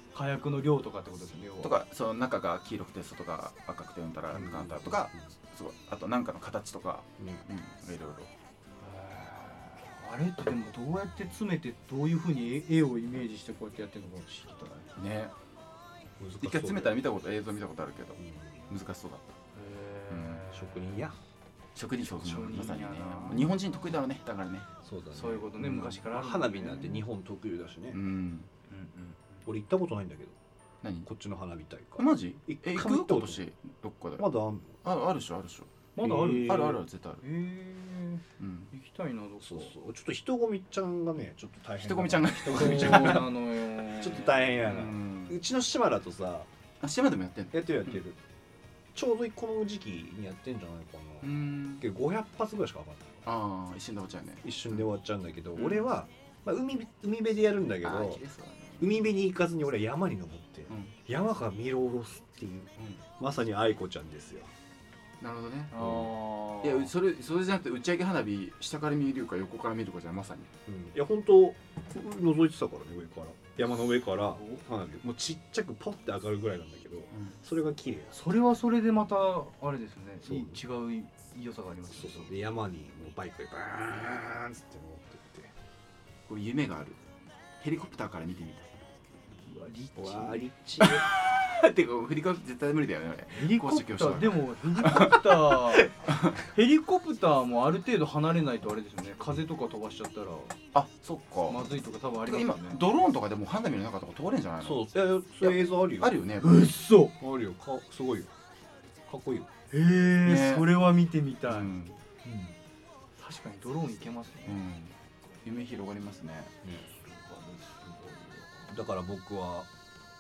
火薬の量とかってことですよね要はるとかその中が黄色くて外が赤くてうんたらなんたらとかそうあとなんかの形とかうんいろいろあれってでもどうやって詰めてどういうふうに絵絵をイメージしてこうやってやってるのか知りたいね一回詰めたら見たこと映像見たことあるけど難しそうだった職人や職人職人職人まさにねやな日本人得意だろうねだからねそうだねそういうことね、うん昔からあるもね花火なんて日本特有だしね、うん俺行ったことないんだけど何こっちの花火大会マジ一え回行もく今行ったこと年どっかでまだあんのああるでしょあるでしょまだあるえーあるあるある絶対あるえー、うん行きたいなどこそうそうちょっと人混みちゃんがねちょっと大変人混みちゃんが人そ混うみちゃんがなのよ ちょっと大変うやな、うんちの島だとさあ島でもやってんのやってるやってる、ちょうどこの時期にやってんじゃないかうな、んけど500発ぐらいしか上がんないああ一瞬で終わっちゃうね一瞬で終わっちゃうんだけど、うん俺は、まあ、海辺海辺でやるんだけああど綺麗そうだね海辺に行かずに俺は山に登って、うん山から見下ろすっていう、まさに愛子ちゃんですよなるほどねあいーやそれそれじゃなくて打ち上げ花火下から見るか横から見るかじゃまさにいや本当覗いてたからね上から山の上から花火もうちっちゃくポッて上がるぐらいなんだけど、それが綺麗だそれはそれでまたあれですねそうい違う良さがありますそうそうで山にもうバイクでバーンっつって持ってってこれ夢があるヘリコプターから見てみたうわリッチうわーリッチいてか振り返 って絶対無理だよね俺ヘリコプタ高所ー恐怖症でもヘリコプター ヘリコプターもある程度離れないとあれですよね風とか飛ばしちゃったらあそっかまずいとか多分あてりかます今よねドローンとかでもう花火の中とか通れんじゃないのそういやいやそういう映像あるよあるよねうっそあるよかすごいよかっこいいよへえねそれは見てみうたいん確かにドローンいけますねうん夢広がりますねだから僕は